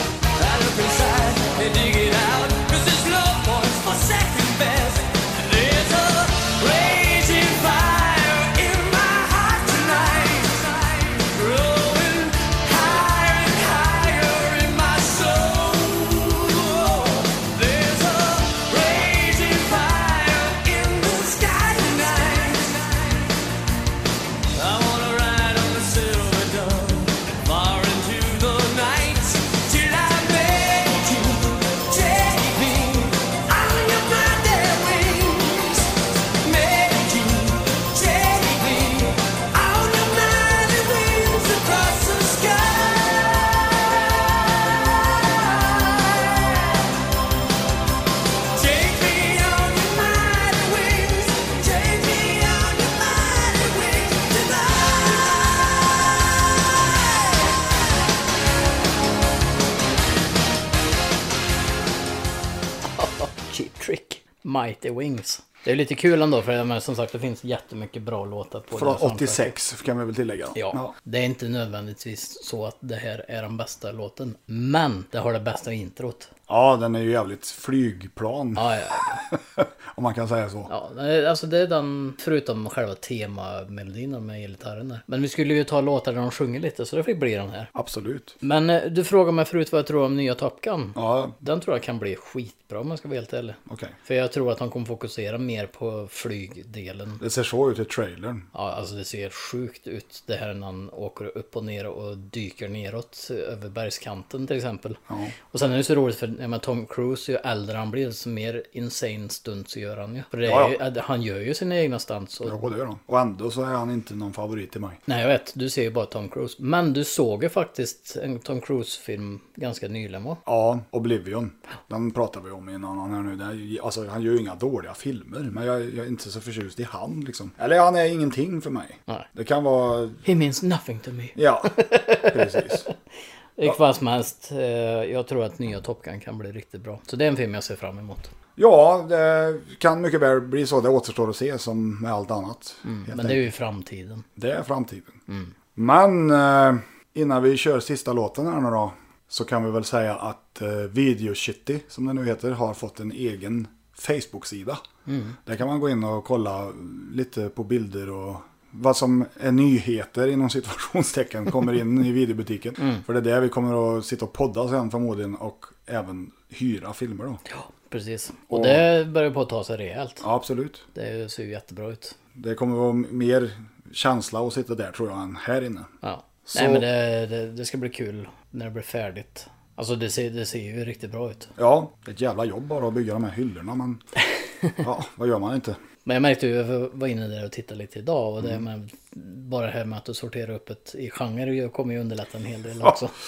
I look inside and dig it out, 'cause this love one's my second best. There's a raging fire in my heart tonight, growing higher and higher in my soul. There's a raging fire in the sky tonight. I wanna ride on the silver dawn, far into the night, till I beg you, take me under my dead wings. Make you take me under my dead wings across the sky. Take me on your mighty wings, take me on your mighty wings tonight. Cheap Trick, Mighty Wings. Det är lite kul ändå för jag menar, som sagt det finns jättemycket bra låtar på det Från här soundtracket. 86 kan vi väl tillägga. Ja. det är inte nödvändigtvis så att det här är den bästa låten. Men det har det bästa introt. ja, den är ju jävligt flygplan. Ja, Om man kan säga så. Ja, nej, alltså det är den, förutom själva temamelodin med gitarren där. Men vi skulle ju ta låtar där de sjunger lite så det fick bli den här. Absolut. Men eh, du frågade mig förut vad jag tror om nya Top Gun. Ja. Den tror jag kan bli skitbra om jag ska vara helt ärlig. Okej. För jag tror att de kommer fokusera mer på flygdelen. Det ser så ut i trailern. Ja, alltså det ser sjukt ut det här när han åker upp och ner och dyker neråt över bergskanten till exempel. Ja. Och sen är det så roligt för ja, men Tom Cruise, ju äldre han blir, desto mer insane stunts gör han ju. För det är Ja, ju, ja. att han gör ju sina egna stunts. Och... Ja, det gör de. Och ändå så är han inte någon favorit till mig. Nej, jag vet. Du ser ju bara Tom Cruise. Men du såg ju faktiskt en Tom Cruise-film ganska nyligen va? Ja, Oblivion. Den pratar vi om i en annan här nu. Det är ju- Alltså, han gör ju inga dåliga filmer, men jag, jag är inte så förtjust i han liksom. Eller han är ingenting för mig. Nej. Det kan vara... He means nothing to me. Ja, precis. Vilket fall som helst, eh, jag tror att nya Top Gun kan bli riktigt bra. Så det är en film jag ser fram emot. Ja, det kan mycket väl bli så. Det återstår att se som med allt annat. helt Mm, Men det är ju Mm. enkelt. framtiden. det är framtiden. Men eh, innan vi kör sista låten här nu då. Så kan vi väl säga att eh, Videoshitty, som det nu heter, har fått en egen Facebook-sida. Mm. Där kan man gå in och kolla lite på bilder och vad som är nyheter inom situationstecken kommer in i videobutiken. Mm. För det är där vi kommer att sitta och podda sen förmodligen och även hyra filmer då. Precis. Och Och- det börjar på att ta sig rejält. Ja, absolut. Det ser ju jättebra ut. Det kommer vara mer känsla att sitta där tror jag än här inne. Ja. Så, Nej men det, det, det ska bli kul när det blir färdigt. Alltså det ser, det ser ju riktigt bra ut. Ja, ett jävla jobb bara att bygga de här hyllorna men ja, vad gör man inte? Men jag märkte ju, jag var inne där och tittade lite idag och det Mm. med, bara det här med att du sorterar upp ett i genre ju- kommer ju underlätta en hel del också.